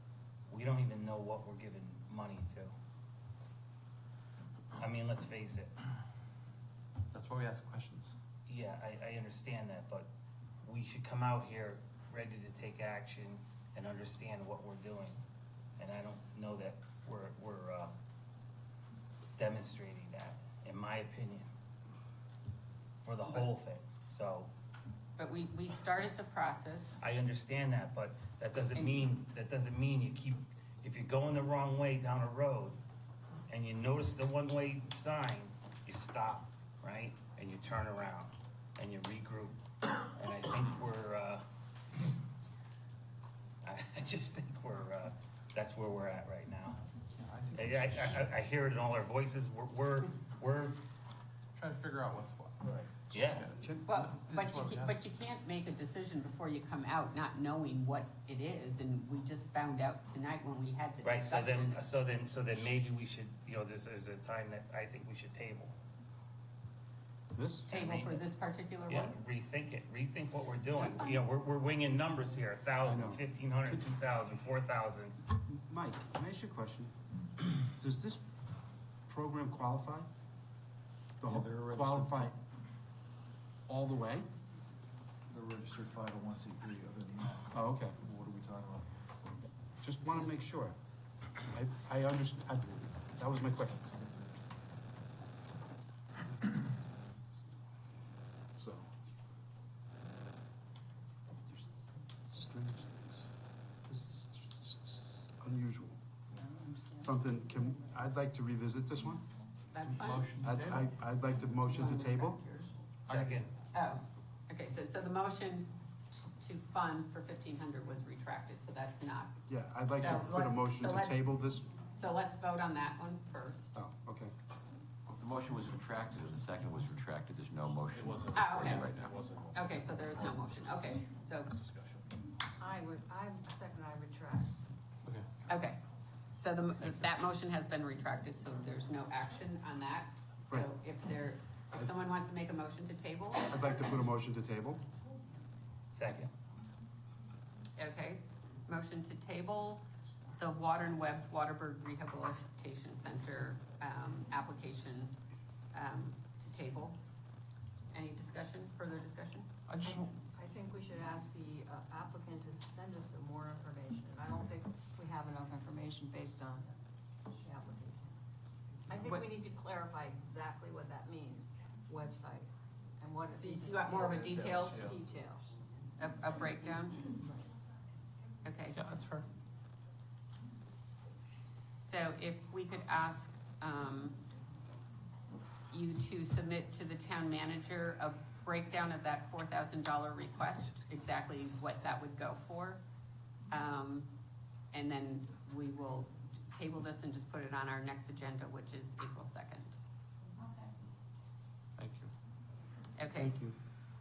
know what we're giving money to. I mean, let's face it, That's why we ask questions. yeah, I, I understand that, but we should come out here ready to take action and understand what we're doing. And I don't know that we're, we're, uh, demonstrating that, in my opinion, for the whole thing, so. But we, we started the process. I understand that, but that doesn't And- mean, that doesn't mean you keep, if you're going the wrong way down a road and you notice the one-way sign, you stop, right? And you turn around and you regroup. And I think we're, uh, I I just think we're, uh, that's where we're at right now. Yeah, I I, think we should I, I- I hear it in all our voices. We're, we're, we're, try to figure out what's what. yeah. Well, but That's you, what we ca- have. but you can't make a decision before you come out not knowing what it is, and we just found out tonight when we had the Right, so discussion. then, so then, so then maybe we should, you know, there's, there's a time that I think we should table. This? Table for this particular Yeah, one? rethink it, rethink what we're doing, That's fine. you know, we're, we're winging numbers here, a I thousand, know. fifteen hundred, two thousand, four thousand. Mike, can I ask you a question? Does this program qualify? The Yeah, whole, they're registered. qualify all the way? They're registered five oh one C three, other than that, Oh, okay. what are we talking about? Just want to make sure. I, I underst I, that was my question. So. There's Strange things. This is s- s- unusual. I don't understand. Something, can, I'd like to revisit this one. That's fine. Motion to I'd, table. I- I'd like to motion to table. Second, Oh, okay, th- so the motion t- to fund for fifteen hundred was retracted, so that's not, Yeah, I'd like to So put a let's- motion so to let's- table this. so let's vote on that one first. Oh, okay. The motion was retracted, and the second was retracted, there's no motion. It wasn't. Oh, okay. Right now. Okay, so there is no motion, okay, so, I would, I second, I retract. okay. So the, m- that motion has been retracted, so there's no action on that. So Right. if there, if someone wants to make a motion to table, I'd like to put a motion to table. second, okay, motion to table the Water and Web's Waterburg Rehabilitation Center, um, application, um, to table. Any discussion, further discussion? I just, want- I think we should ask the uh, applicant to send us some more information, and I don't think we have enough information based on the application. I think What- we need to clarify exactly what that means, website, and what. it So you so you want more of a is. detail, Detail. a, a breakdown? Okay. yeah, that's fair. So if we could ask um, you to submit to the town manager a breakdown of that four thousand dollar request, exactly what that would go for. Um, And then we will table this and just put it on our next agenda, which is April second. Thank you. Okay, you.